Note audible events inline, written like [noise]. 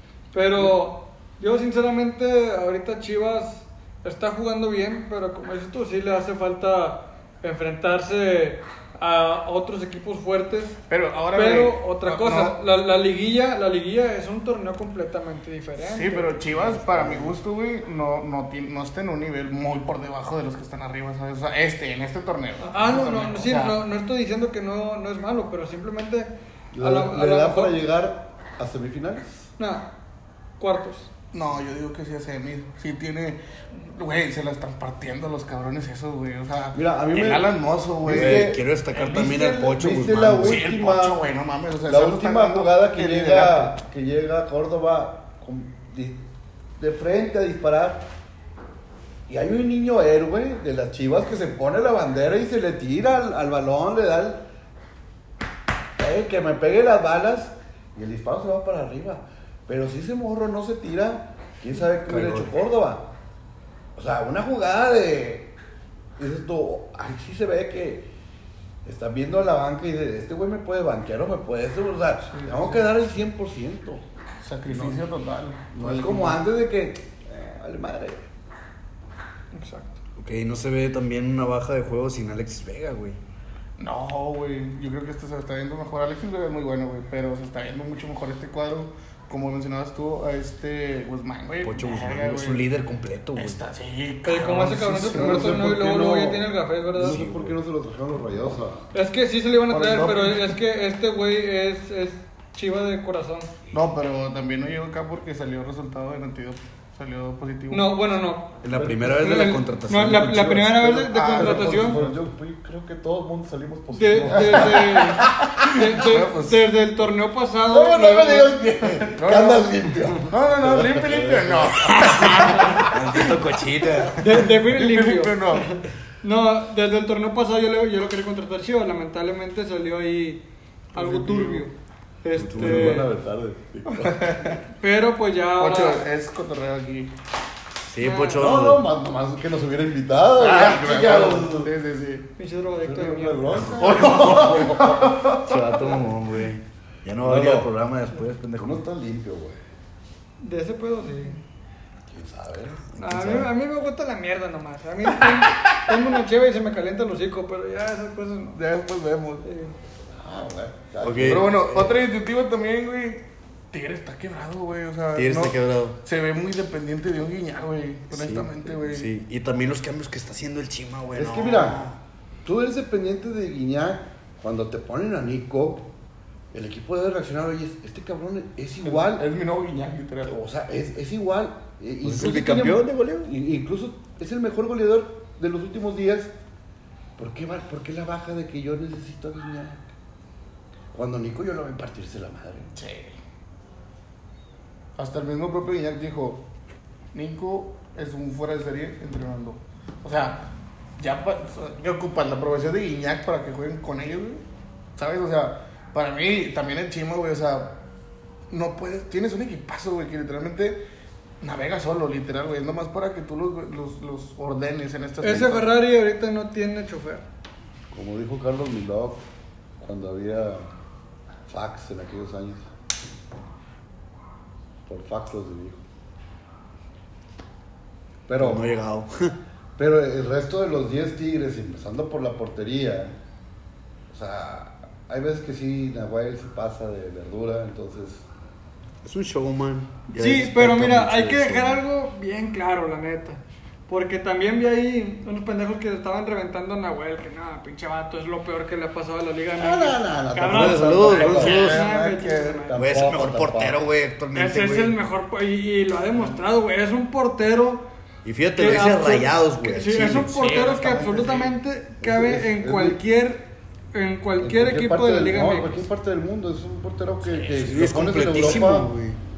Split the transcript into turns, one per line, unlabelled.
Pero yo sinceramente ahorita Chivas está jugando bien, pero como dices tú, sí le hace falta enfrentarse a otros equipos fuertes.
Pero ahora. güey,
Pero otra
no-
cosa,
no-
la, la liguilla, la liguilla es un torneo completamente diferente.
Sí, pero Chivas, para mi gusto, güey, no, no, tiene- no está en un nivel muy por debajo de los que están arriba, ¿sabes? O sea, este, en este torneo.
Ah, no,
Este
no,
torneo,
no,
o
sí,
sea,
no, no estoy diciendo que no, no es malo, pero simplemente
Le, le da para llegar a semifinales.
Nada, cuartos.
No, yo digo que sí hace mí. Sí tiene. Güey, se la están partiendo los cabrones esos, güey. O sea,
Mira, a mí
el
me-
Alan Mozo, güey.
Güey,
Es que-
quiero destacar
¿viste
también al
el-
Pocho
viste
Guzmán.
la
güey.
Sí, el
última-
Pocho, güey, no mames. O
La
sea, se lo están
última
dando
jugada que
el
llega,
liderato.
que llega a Córdoba con- de, de frente a disparar. Y hay un niño héroe de las chivas que se pone la bandera y se le tira al, al balón, le da el. "Eh, que me pegue las balas. Y el disparo se va para arriba. Pero si ese morro no se tira, quién sabe qué hubiera
Caigón.
hecho Córdoba. O sea, una jugada de. Dices tú, ay, sí se ve que están viendo a la banca y dices, este güey me puede banquear o me puede. esto", O sea, tengo que dar el 100%.
Sacrificio total.
No es como antes de que. eh, vale madre.
Exacto.
Ok, no se ve también una baja de juego sin Alexis Vega, güey.
No, güey. Yo creo que este se está viendo mejor. Alexis Vega es muy bueno, güey. Pero se está viendo mucho mejor este cuadro. Como mencionabas tú, a este Guzmán, güey.
Pocho
Verga,
Guzmán, güey, es un
güey.
líder completo, güey.
Está, sí.
Oye, como ese cabrón
Ah, sí,
su
sí.
primer
no sé
torneo y
por qué
luego, luego ya
no.
tiene el café, ¿verdad?
No
Sí,
sé por qué
güey.
no se lo trajeron los rayados a.
Es que sí se le iban a
Por el
traer, pero
doping.
es que este güey es, es chiva de corazón.
No, pero también no llegó acá porque salió resultado del antídoto. Salió positivo.
No, bueno, no.
La primera vez de la
El-
contratación.
no, la-
de
la
Chivas.
primera vez de- de
Ah, pero
contratación.
por- por- yo- yo creo que todos mundo salimos
De-
positivos. [laughs]
Desde, de- de-
Ah, pues.
desde el torneo pasado.
No, no me
luego-
digas que, que andas limpio.
No, no, no, limpio, limpio, no.
Maldito cochita.
de- de fin
Limpio,
limpio.
[laughs] limpio, no.
No, desde el torneo pasado yo, le- yo lo quería contratar Chivas. Lamentablemente salió ahí algo
Positivo.
turbio.
Bueno,
Este,
buena de tarde.
pero pues ya. ahora-
Ocho, es cotorreo aquí.
Sí,
Ah.
Pocho.
[laughs] No, no, más, más que nos hubiera invitado.
Ah,
Oh, ya,
claro.
chicos.
Sí, sí, sí.
Pinche drogadicto de mierda.
Se va a tu mamón, güey. Ya no va
No,
a ir
no.
al programa después, pendejo.
No está limpio, güey.
De ese pedo sí.
¿Quién sabe?
A mí, a mí me gusta la mierda nomás. A mí [laughs] tengo, tengo una chévere y se me calienta el hocico, pero ya esas cosas no.
Ya después vemos.
Eh,
Ah, güey. Ya.
Ok.
Pero bueno, otro distintivo también, güey. Tigre está quebrado, güey. O sea,
Tigres
no-
está quebrado.
Se ve muy dependiente de un guiñar, güey.
Sí,
Honestamente, güey.
Sí, y también los cambios que está haciendo el Chima, güey.
Es que
no.
mira, tú eres dependiente de Guiñac. Cuando te ponen a Nico, el equipo debe reaccionar. Oye, este cabrón es igual.
Es mi nuevo guiñar, literal.
O sea, es, es igual. E-
Pues es
incluso
el
tiene-
bicampeón de goleo.
i- Incluso es el mejor goleador de los últimos días. ¿Por qué, va- por qué la baja de que yo necesito a Guiñac? Cuando Nico yo lo ven partirse la madre.
Sí. Hasta el mismo propio Guiñac dijo, Nico es un fuera de serie entrenando. O sea, ya pa- que ocupan la aprobación de Guiñac para que jueguen con ellos, güey. ¿Sabes? O sea, para mí también el Chima, güey, o sea, no puedes, tienes un equipazo, güey, que literalmente navega solo, literal, güey. Es nomás para que tú los, los, los ordenes en estas...
Ese Ferrari ahorita no tiene chofer.
Como dijo Carlos Milov, cuando había fax en aquellos años. Por fax los dirijo. Pero,
No he llegado.
pero el resto de los 10 Tigres, empezando por la portería, o sea, hay veces que sí, Nahuel se pasa de verdura, entonces
Es un showman. Ya
Sí,
ves,
pero
peca
mira,
mucho
hay
de
que
eso.
dejar algo bien claro, la neta. Porque también vi ahí unos pendejos que estaban reventando a Nahuel, que nada, pinche vato, es lo peor que le ha pasado a la Liga
No, no, no, no,
Cabrón,
tampoco,
saludos,
tampoco,
saludos.
no hay
Ah,
que-
pinche
Güey, es el
tampoco,
mejor
tampoco.
portero, güey, actualmente,
Ese es
güey.
el mejor, po- y, y lo ha demostrado, güey, es un portero...
Y fíjate, lo dice
absolut-
rayados, güey.
que-
al
Ah, pues, Sí,
chile.
es un
Sí,
portero que
bastante,
absolutamente
Es- es-
cabe en
es-
cualquier, en
En
cualquier equipo
parte
de la
del-
Liga
no, en
MX.
cualquier parte del mundo, es un portero que, que
sí.
si
Sí,
lo
es
pones en
completísimo,
Europa,
güey.